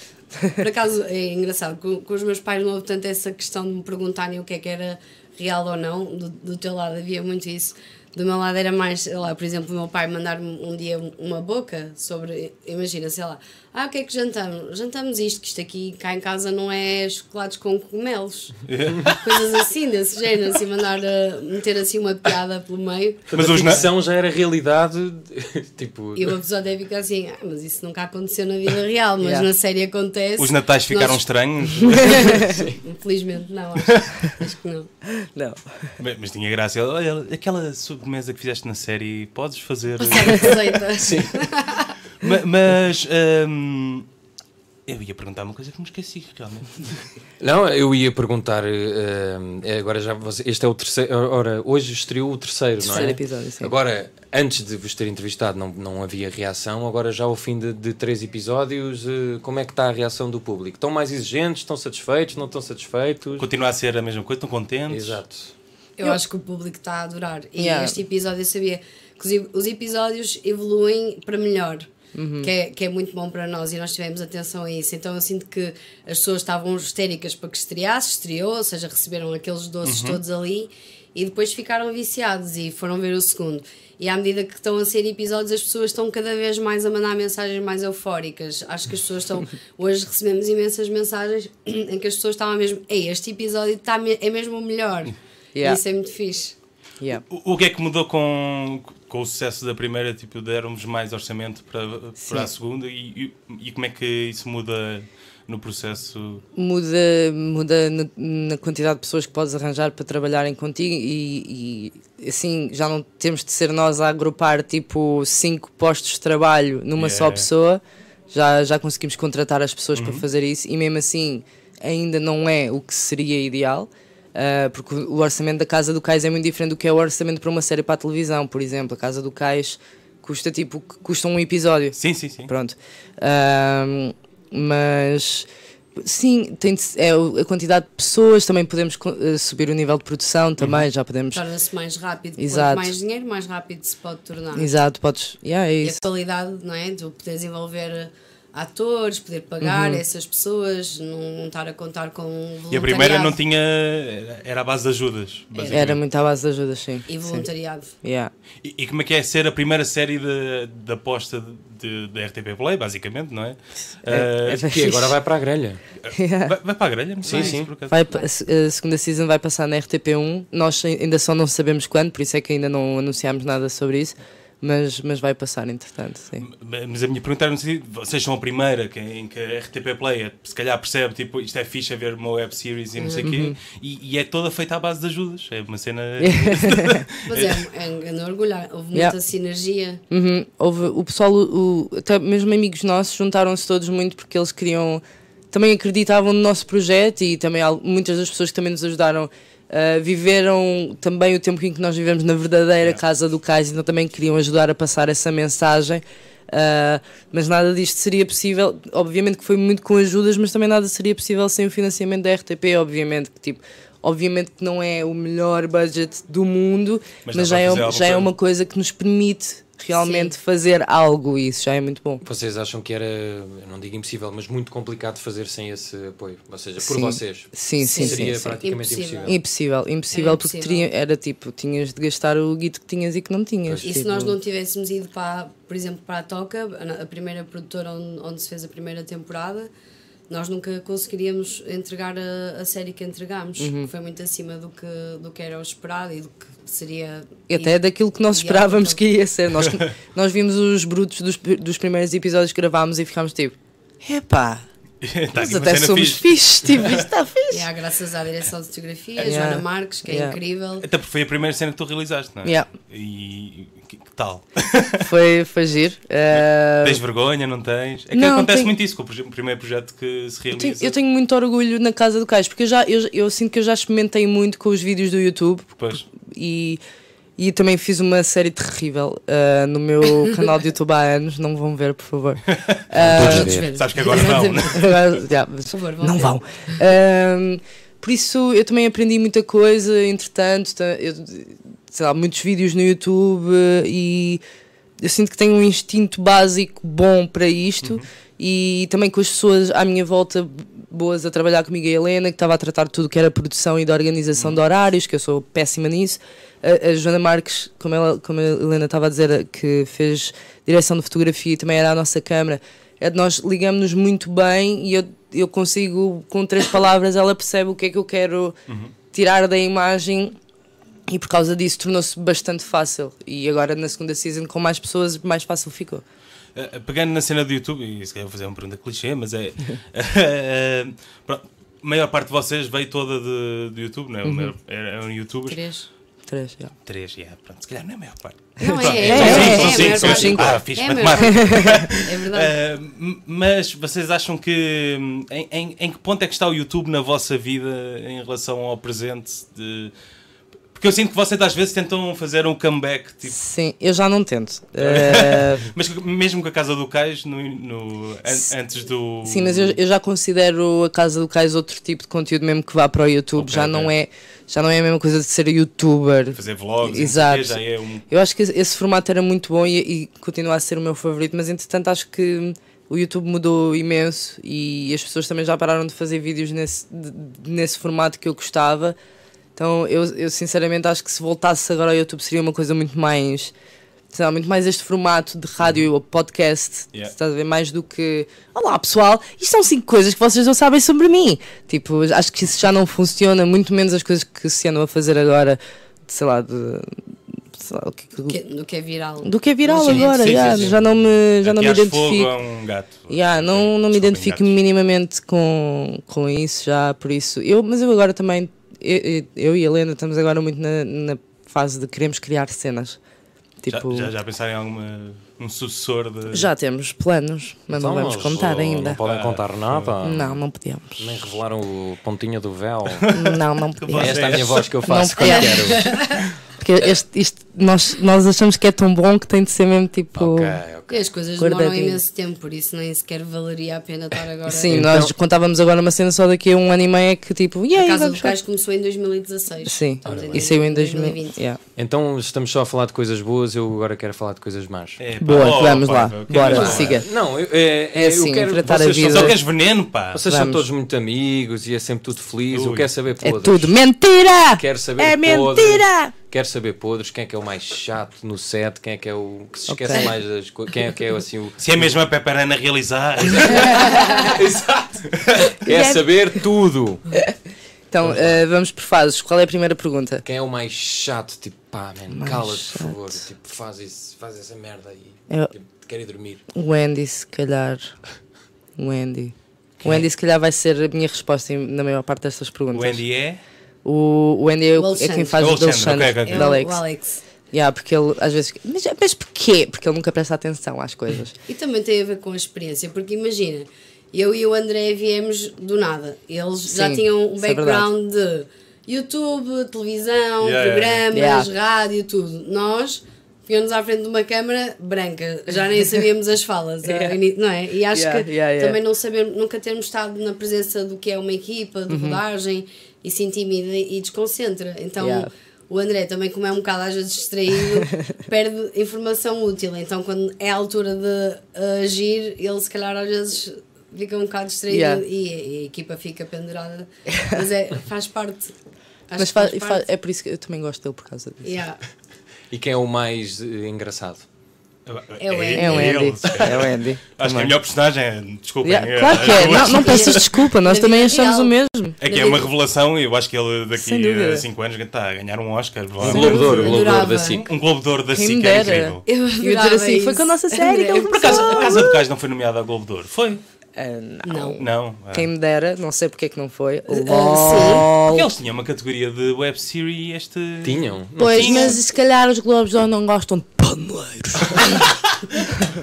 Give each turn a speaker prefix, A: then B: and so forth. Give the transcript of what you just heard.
A: Por acaso é engraçado, com, com os meus pais não houve tanto essa questão de me perguntarem o que é que era real ou não. Do, do teu lado havia muito isso. Do meu lado era mais, sei lá, por exemplo, o meu pai mandar-me um dia uma boca sobre, imagina, sei lá, ah, o que é que jantamos? Jantamos isto, que isto aqui cá em casa não é chocolates com cogumelos. Coisas assim, desse género, assim, mandar, uh, meter assim uma piada pelo meio.
B: Mas
C: Mas a
B: hoje não-
C: ficção já era realidade. tipo.
A: E uma pessoa deve ficar assim, ah, mas isso nunca aconteceu na vida real, mas
D: Yeah.
A: na série acontece.
B: os natais ficaram
A: Nós-
B: estranhos
A: Infelizmente não, acho, acho que não.
D: Não.
B: mas, mas tinha graça Olha, aquela sobremesa que fizeste na série podes fazer
A: Segue a receita.
B: Ma- mas hum, eu ia perguntar uma coisa que me esqueci realmente
C: Não, eu ia perguntar. eh, eh, agora já. você- Este é o terceiro. Ora, hoje estreou o terceiro, não
D: Terceiro
C: é?
D: episódio, sim.
C: Agora, antes de vos ter entrevistado, não, não havia reação. Agora, já ao fim de, de três episódios, eh, como é que está a reação do público? Estão mais exigentes? Estão satisfeitos? Não estão satisfeitos?
B: continua a ser a mesma coisa, estão contentes.
C: Exato.
A: Eu, acho que o público está a adorar. E
D: Yeah.
A: este episódio eu sabia que os, e- os episódios evoluem para melhor. Que, é, que é muito bom para nós e nós tivemos atenção a isso. Então eu sinto que as pessoas estavam histéricas para que estreasse, estreou, ou seja, receberam aqueles doces todos ali e depois ficaram viciados e foram ver o segundo. E à medida que estão a ser episódios, as pessoas estão cada vez mais a mandar mensagens mais eufóricas. Acho que as pessoas estão. Hoje recebemos imensas mensagens tá em que as pessoas estavam mesmo. Ei, este episódio está me- é mesmo o melhor.
D: Yeah.
A: Isso é muito fixe.
D: Yeah.
B: O, o que é que mudou com, com o sucesso da primeira? Tipo, deram-vos mais orçamento para,
D: Sim.
B: para a segunda e, e, e como é que isso muda no processo?
D: Muda, muda na, na quantidade de pessoas que podes arranjar para trabalharem contigo e, e, assim já não temos de ser nós a agrupar tipo cinco postos de trabalho numa só
B: Yeah.
D: pessoa. Já, já conseguimos contratar as pessoas para fazer isso e mesmo assim ainda não é o que seria ideal. ah, porque o orçamento da Casa do Cais é muito diferente do que é o orçamento para uma série para a televisão, por exemplo. A Casa do Cais custa tipo o que custa um episódio.
B: Sim, sim, sim.
D: Pronto. Ahm, mas sim, tem de, é o- a quantidade de pessoas, também podemos co- eh, subir o nível de
B: Uhum.
D: produção, também já podemos.
A: Torna-se mais rápido.
D: Exato.
A: Quanto mais dinheiro, mais rápido se pode tornar.
D: Exato, podes. Yeah, é
A: E a
D: isso.
A: qualidade, não é? De poderes envolver eh, atores, poder
D: Uhum.
A: pagar essas pessoas, não, não estar a contar com
B: E a primeira
A: voluntariado
B: não tinha. era- Era a base de ajudas, basicamente.
D: Era muito à base de ajuda, sim.
A: E
D: sim.
A: voluntariado.
D: Yeah.
B: E, e como é que é ser a primeira série da da aposta de- da RTP Play, basicamente, não é?
D: É-
B: Ah,
D: é-
C: Que agora vai para a grelha.
B: vai, vai para a grelha, não sei
C: Sim,
B: se
C: sim.
B: por acaso.
D: Vai, pa- a se- a segunda season vai passar na RTP1. Nós ai- ainda só não sabemos quando, por isso é que ainda não anunciámos nada sobre isso. Mas, mas vai passar, entretanto, sim.
B: Mas a minha pergunta era no sentido, vocês são a primeira que, em que a RTP Play eh, se calhar percebe, tipo, isto é fixe a ver uma web series e não sei o
D: Uhum.
B: quê, e, e é toda feita à base de ajudas. É uma cena.
A: Pois é, é um grande orgulho. Houve
D: Yeah.
A: muita sinergia.
D: Uhum. Houve, o pessoal, o, o- até mesmo amigos nossos, juntaram-se todos muito porque eles queriam. Também acreditavam no nosso projeto e também al- muitas das pessoas que também nos ajudaram ah, viveram também o tempo em que nós vivemos na
B: É.
D: verdadeira casa do cais, então também queriam ajudar a passar essa mensagem. Ah, mas nada disto seria possível, obviamente que foi muito com ajudas, mas também nada seria possível sem o financiamento da RTP, obviamente que tipo, obviamente que não é o melhor budget do mundo,
B: Mas
D: mas,
B: dá
D: já,
B: para fazer
D: é,
B: alguma
D: já é
B: coisa.
D: uma coisa que nos permite realmente fazer algo e isso já é muito bom.
C: Vocês acham que era, eu não digo impossível, mas muito complicado fazer sem esse apoio? Ou seja, por
D: Sim.
C: vocês.
D: Sim, sim,
C: Seria
D: sim. sim.
C: praticamente
A: Impossível.
C: impossível.
D: Impossível, impossível,
A: Era
D: porque
A: É impossível.
D: teria- era tipo, tinhas de gastar o guito que tinhas e que não tinhas.
A: E se
D: tipo,
A: nós não tivéssemos ido, para, por exemplo, para a Toca, a na- a primeira produtora onde, onde se fez a primeira temporada, nós nunca conseguiríamos entregar a, a série que entregámos.
D: Uhum.
A: Foi muito acima do que, do que era o esperado e do que seria.
D: E até daquilo que nós
A: e- é
D: esperávamos que ia ser. Nós, nós vimos os brutos dos, dos primeiros episódios que gravámos e ficámos tipo, epá,
B: Está
D: nós
B: Tá aqui uma
D: até
B: cena
D: somos
B: fixe.
D: fixe, tipo, isto está fixe.
A: E há graças à direção de fotografia,
D: Yeah.
A: Joana Marques, que é
D: Yeah.
A: incrível.
B: Até porque foi a primeira cena que tu realizaste, não é?
D: Yeah.
B: E que, que tal?
D: Foi, foi giro. Ah,
B: tens vergonha, não tens? É que
D: não,
B: acontece
D: tenho-
B: muito isso com o proje- o primeiro projeto que se
D: Eu tenho,
B: realiza.
D: eu tenho muito orgulho na Casa do Cais, porque eu, já, eu, eu sinto que eu já experimentei muito com os vídeos do YouTube
B: Pois.
D: e, e também fiz uma série terrível ah, no meu canal de YouTube há anos. Não vão ver, por favor.
B: É
A: Todos verdes.
B: Sabes que agora não, né?
D: Agora, já, mas
A: favor, vão
D: não
A: ver.
D: vão. Ahm, por isso, eu também aprendi muita coisa, entretanto, ta- eu, sei lá, muitos vídeos no YouTube eh, e eu sinto que tenho um instinto básico bom para isto e também com as pessoas à minha volta boas a trabalhar comigo, a Helena, que estava a tratar de tudo que era produção e da organização de horários, que eu sou péssima nisso. A, a Joana Marques, como, ela, como a Helena estava a dizer, que fez direção de fotografia e também era a nossa câmara, é de nós ligamos-nos muito bem e eu, eu consigo, com três palavras, ela percebe o que é que eu quero tirar da imagem e por causa disso tornou-se bastante fácil. E agora na segunda season, com mais pessoas, mais fácil ficou.
B: Uh, uh, Pegando na cena do YouTube, e se calhar vou fazer uma pergunta clichê, mas é. uh, pronto, a maior parte de vocês veio toda de, do YouTube,
D: Uhum.
B: não é? O maior- É, é um youtuber.
A: Três.
D: Três, já.
B: Três, yeah, pronto, se calhar não é a maior parte.
A: Não, é, é,
B: São
D: é,
B: cinco,
D: é,
B: são
D: é,
B: cinco,
D: é,
B: são cinco.
D: é, é,
B: Ah, fiz
A: é,
B: matemática.
A: É verdade.
B: Uh, m- mas vocês acham que. hum, Em, em, em que ponto é que está o YouTube na vossa vida em relação ao presente? De... Porque eu sinto que vocês às vezes tentam fazer um comeback, tipo.
D: Sim, eu já não tento. Eh,
B: Mas que- mesmo com a Casa do Cais, no, no- an- antes do.
D: Sim, mas eu, eu já considero a Casa do Cais outro tipo de conteúdo mesmo que vá para o YouTube.
B: Ok,
D: já,
B: ok.
D: Não é, já não é a mesma coisa de ser youtuber.
B: Fazer vlogs, e não sei o quê,
D: Exato.
B: já é um.
D: Eu acho que esse- esse formato era muito bom e, e continua a ser o meu favorito, mas entretanto acho que hum, o YouTube mudou imenso e as pessoas também já pararam de fazer vídeos nesse, de- de- nesse formato que eu gostava. Então eu, eu sinceramente acho que se voltasse agora ao YouTube seria uma coisa muito mais. Sei lá, muito mais este formato de rádio ou podcast,
B: Yeah.
D: estás a ver? Mais do que Olá pessoal, isto são cinco coisas que vocês não sabem sobre mim. Tipo, acho que isso já não funciona, muito menos as coisas que se andam a fazer agora sei lá, de, sei lá, o que- do,
A: Que- do que é viral.
D: do que é viral
B: Sim,
D: agora,
B: sim,
D: já,
B: sim, sim.
D: já não me, já não me
B: Ateares fogo
D: identifico.
B: a um gato.
D: Yeah, não, não me
B: Desculpem,
D: identifico
B: gatos.
D: minimamente com, com isso já, por isso. Eu, mas eu agora também, eu, eu e a Helena estamos agora muito na, na fase de queremos criar cenas. Tipo,
B: Já, já, já pensaram em alguma, um sucessor de.
D: já temos planos, mas
C: Então,
D: não vamos
C: mas,
D: contar
C: oh,
D: ainda.
C: Não podem contar nada.
D: Não, não podíamos.
C: Nem revelaram o pontinho do véu.
D: Não, não
B: voz
D: podíamos.
C: Esta é a minha voz que eu
D: Não
C: faço quando
D: quero.
C: quero.
D: Porque este, isto, nós, nós achamos que é tão bom que tem de ser mesmo tipo.
C: Ok, ok.
A: E as coisas demoram
D: Guardadinho.
A: imenso tempo, por isso nem sequer valeria a pena estar agora.
D: Sim, nós contávamos agora uma cena só daqui a um ano e meio que tipo. E
A: A
D: aí,
A: Casa
D: vamos
A: dos Cais começou em 2016.
D: Sim,
A: Estamos
D: e saiu em 2020.
A: 2020.
D: Yeah.
C: Então estamos só a falar de coisas boas, eu agora quero falar de coisas más.
B: É, pá,
D: Boa,
B: oh,
D: vamos
B: pá,
D: lá.
B: eu quero
D: Bora,
B: falar.
D: siga.
C: Não, eu, é,
D: É assim,
C: eu quero
D: enfrentar a
C: vocês são
B: Só
D: vida.
C: todos-
B: queres veneno, pá.
C: Vocês são
D: Vamos.
C: todos muito amigos e é sempre tudo feliz. Eu
B: Ui.
C: quero saber
D: É
C: podres.
D: tudo mentira!
C: Quero saber
D: é
C: podres.
D: mentira!
C: Quero saber podres, quem é que é o mais chato no set, quem é que é o que se esquece
D: Ok.
C: mais das coisas, quem é que é assim o.
B: Se é mesmo a Peperana realizar.
C: Exato! Quer
D: é-
C: saber tudo!
D: Então, eh, vamos por fases. Qual é a primeira pergunta?
C: Quem é o mais chato? Tipo, pá, man,
D: Mais
C: cala-te, por favor.
D: chato.
C: Tipo, faz, isso, faz essa merda aí.
D: Eu-
C: Tipo, quero ir dormir.
D: O Andy, se calhar. O Andy. O Andy, se calhar, vai ser a minha resposta em- na maior parte destas perguntas.
B: o Andy é.
D: O, o Andy é, o-
A: O
D: é quem
A: Alexandre.
D: faz
B: É o
D: o do
B: Alexandre,
D: Alexandre,
B: ok, ok,
A: É
B: ok.
D: da
A: o- o
D: Alex.
A: Alex.
D: Yeah, porque ele às vezes. fica, Mas, mas porquê? Porque ele nunca presta atenção às coisas.
A: E também tem a ver com a experiência, porque imagina, eu e o André viemos do nada. Eles já
D: Sim,
A: tinham um
D: isso é
A: background de YouTube, televisão,
B: Yeah,
A: programas,
D: yeah.
A: rádio, tudo. Nós viemos à frente de uma câmara branca, já nem sabíamos as falas, eh,
D: Yeah.
A: ini- não é? E acho
D: Yeah,
A: que
D: yeah, yeah.
A: também não saber, nunca termos estado na presença do que é uma equipa,
D: Uhum.
A: de rodagem, isso intimida e desconcentra. Então.
D: Yeah.
A: O André também, como é um bocado às vezes distraído, perde informação útil. Então, quando é a altura de uh, agir, ele se calhar às vezes fica um bocado distraído
D: Yeah.
A: e, e a equipa fica pendurada. Mas é, faz parte. Acho
D: mas
A: que
D: fa-
A: faz
D: fa-
A: parte.
D: é por isso que eu também gosto dele por causa disso.
A: Yeah.
C: E quem é o mais eh, engraçado?
A: É o Andy.
D: É o
B: ele,
D: Andy.
B: se calhar.
D: É o Andy.
B: Acho que a
D: também.
B: melhor personagem é. Desculpem.
D: Yeah, claro que é, não, não peças desculpa, nós
A: Na
D: também
A: vida
D: achamos o
A: real.
D: mesmo.
B: É que é uma revelação e eu acho que ele
D: Sem
B: daqui
D: dúvida.
B: a 5 anos está a ganhar um Oscar.
C: O
B: provavelmente.
C: Globo de Ouro, o Globo de Ouro
A: Adorava.
C: da SIC.
B: Um Globo de Ouro da
D: Quem
B: SIC é
D: dera.
B: incrível.
A: Eu
D: E eu dizer
A: adorava
D: assim, foi
A: isso.
D: com a nossa série que ele
B: Por acaso, a Casa do Cais não foi nomeada a Globo de Ouro? Foi?
D: Ah, não.
A: Não.
B: Não. ah.
D: Quem me dera, não sei porque é que não foi.
A: Ah,
B: Porque eles tinham uma categoria de web series este.
C: Tinham? Não
D: Pois,
B: Sim.
D: mas se calhar os Globos de Ouro não gostam de paneiros.